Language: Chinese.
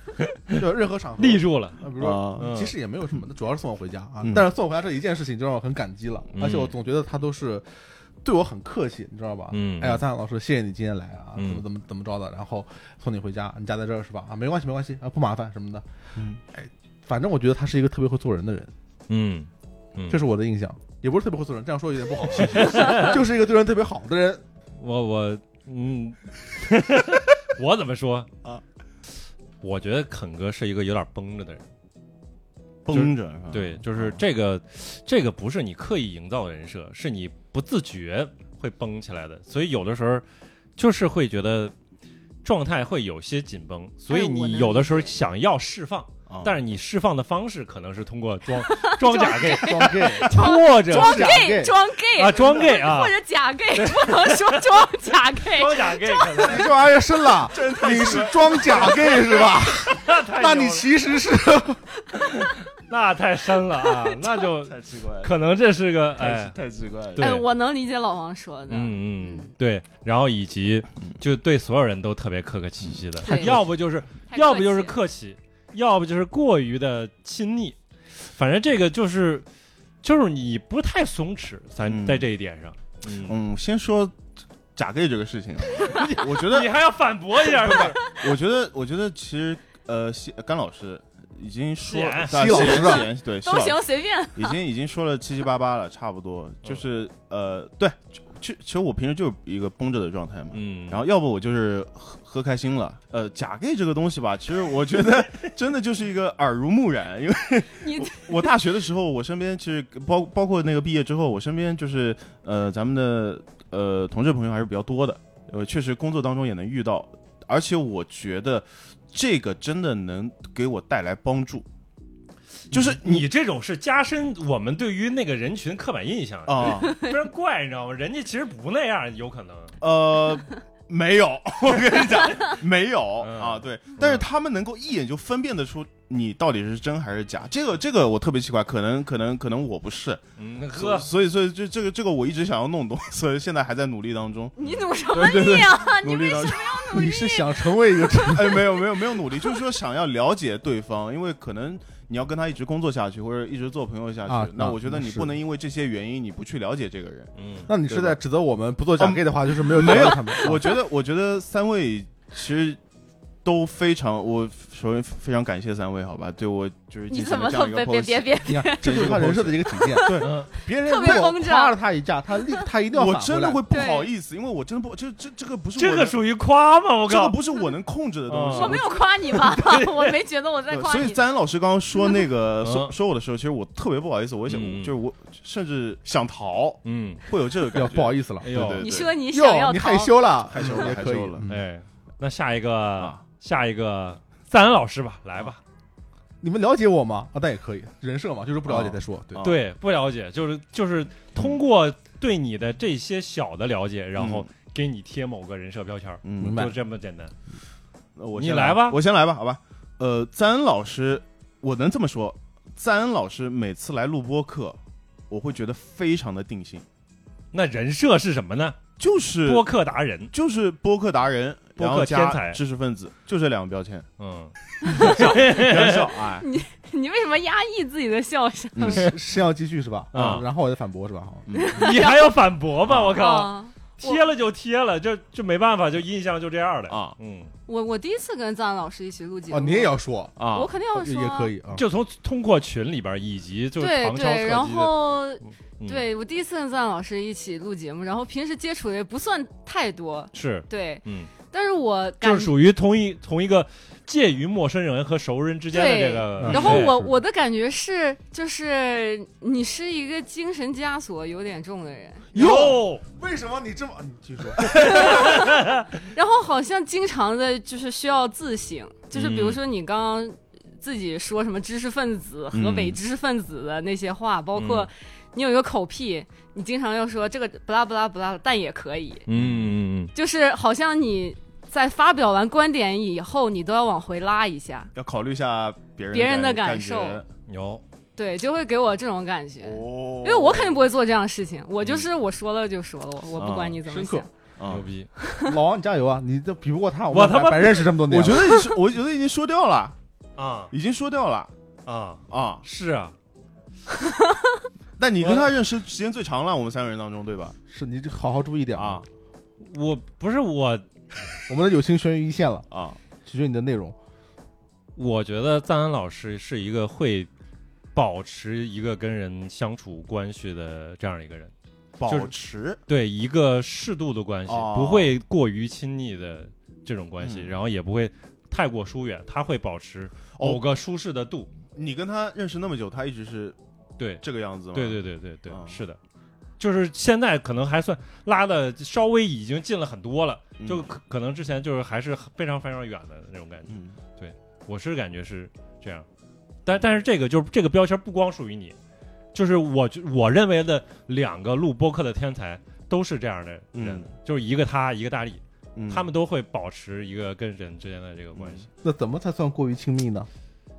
就任何场合，立住了。啊比如说。啊，嗯其实也没有什么，那主要是送我回家啊。嗯但是送我回家这一件事情就让我很感激了，嗯而且我总觉得他都是对我很客气，你知道吧？嗯哎呀，赞老师，谢谢你今天来啊，怎嗯么怎么怎么着的，然后送你回家，你家在这儿是吧？啊，没关系没关系啊，不麻烦什么的。嗯，哎，反正我觉得他是一个特别会做人的人，嗯嗯，这是我的印象，也不是特别会做人，这样说有 点不好，就是一个对人特别好的人。我我嗯， 我怎么说啊？我觉得肯哥是一个有点绷着的人，绷着，是吧对，就是这个，这个不是你刻意营造的人设，是你不自觉会绷起来的，所以有的时候就是会觉得状态会有些紧绷，所哎以我你能有的时候想要释放，啊但是你释放的方式可能是通过 装装假 gay，装 gay，或者装假 gay gay，装 gay 啊装 gay 啊 或者假 gay，不能说装假 gay。装假 gay 可 能你这玩意儿深了，你是装假 gay 是吧？太那牛你了其实是那太深了啊，那就 太奇怪了，可能这是个太哎，太奇怪了。对哎，我能理解老王说的。嗯嗯嗯对，然后以及就对所有人都特别客客气气的太客，气要不就是太要不就是客气了客气，要不就是过于的亲昵，反正这个就是就是你不太松弛，咱嗯在这一点上，嗯，嗯，先说假 gay 这个事情啊，我觉得 你还要反驳一下是吧？我觉得，我觉得其实呃，西甘老师已经说西啊安西西老师啊西安对，西都老师行，随便。已经已经说了七七八八了，差不多就是呃，对，其其实我平时就是一个绷着的状态嘛。嗯，然后，要不我就是喝喝开心了。呃，假 gay 这个东西吧，其实我觉得真的就是一个耳濡目染。因为你我大学的时候，我身边其实包包括那个毕业之后，我身边就是呃咱们的呃同志朋友还是比较多的。呃，确实工作当中也能遇到，而且我觉得这个真的能给我带来帮助。就是你这种是加深我们对于那个人群刻板印象，啊，非常怪，你知道吗？人家其实不那样，有可能。呃，没有， 我跟你讲，没有嗯啊，对，但是他们能够一眼就分辨得出你到底是真还是假，这个这个我特别奇怪，可能可能可能我不是，嗯，呵，所以所以这这个这个我一直想要弄懂， 所以现在还在努力当中，你努什么力啊？你努力为当什中 么？哎努力你是想成为一个哎，没有没有没有努力，就是说想要了解对方，因为可能你要跟他一直工作下去，或者一直做朋友下去，啊那那我觉得你是不能因为这些原因你不去了解这个人。嗯，那你是对吧嗯在指责我们不做假 gay 的话， 就是没有没有他们。我觉得，我觉得三位其实都非常，我首先非常感谢三位，好吧？对我就是你进行怎么了这特样一个别别 pose 别别？你 看，这就是他人设的一个体现。对，嗯别人特别如果绷着夸了他一下，他 立他一定要我返回真的来会不好意思，因为我真的不，这这这个不是这我个能属于夸吗？我这个靠，不是我能控制的东西。嗯我没有夸你吧？我没觉得我在对夸所以你。赞恩老师刚刚说那个嗯说说我的时候，其实我特别不好意思，我想嗯嗯就是我甚至想逃，嗯，会有这 个感要觉。不好意思了。哎对对呦对，你说你想哟，要你逃害，羞了，害羞嗯了，也害可羞以。了。哎，那下一个啊，下一个赞恩老师吧，来吧。你们了解我吗？啊，但也可以，人设嘛，就是不了解哦再说。对哦，对，不了解，就是就是通过对你的这些小的了解，然后给你贴某个人设标签儿，嗯明，白就这么简单。那我你先来吧我先来吧，好吧。呃，赞恩老师，我能这么说，赞恩老师每次来录播课，我会觉得非常的定心，那人设是什么呢？就是播客达人，就是播客达人，播客然后加天才知识分子，就这两个标 签，嗯，很少哎。你为什么压抑自己的笑声？嗯是 是要继续是吧？啊然后我再反驳是吧？好嗯你还要反驳吗？我靠，啊贴了就贴了，这这没办法，就印象就这样了啊。嗯，我我第一次跟赞老师一起录节目，哦，你也要说，啊我肯定要也说也啊可以啊。就从通过群里边以及就是对旁敲侧击对，的，然后嗯对我第一次跟赞老师一起录节目，然后平时接触的也不算太多，是对，嗯，但是我感就是属于同一同一个介于陌生人和熟人之间的对这个。哎嗯然后对我是我的感觉是，就是你是一个精神枷锁有点重的人，哟，为什么你这么？你继续说。 然后好像经常的就是需要自省，就是比嗯如说你刚刚自己说什么知识分子、嗯河北知识分子的那些话，包括嗯你有一个口癖，你经常要说这个不啦不啦不啦，但也可以，嗯嗯就是好像你在发表完观点以后，你都要往回拉一下，要考虑一下别人别人的感感受感嗯，有，对，就会给我这种感觉觉。哦，因为我肯定不会做这样的事情，我就是我说了就说了，我我啊不管你怎么嗯深刻想。啊牛，逼！老王，你加油啊！你这比不过他，我们他妈白白认识这么多年我了。觉得已经我觉得已经说掉了，啊已经说掉了啊，啊。是啊，但你跟他认识时间最长了，我们三个人当中对吧？是你这好好注意点啊！我不是我，我们的友情悬于一线了，啊，取决于你的内容。我觉得赞恩老师是一个会保持一个跟人相处关系的这样一个人，保持对一个适度的关系，哦不会过于亲密的这种关系，嗯然后也不会太过疏远，他会保持某哦，个舒适的度。你跟他认识那么久，他一直是对，这个样子吗？对对对对对，哦是的。就是现在可能还算拉的稍微已经近了很多了，嗯就可可能之前就是还是非常非常远的那种感觉。嗯，我是感觉是这样，但但是这个就是这个标签不光属于你，就是我觉我认为的两个录播客的天才都是这样的人，嗯就是一个他一个大力，嗯他们都会保持一个跟人之间的这个关系。那怎么才算过于亲密呢？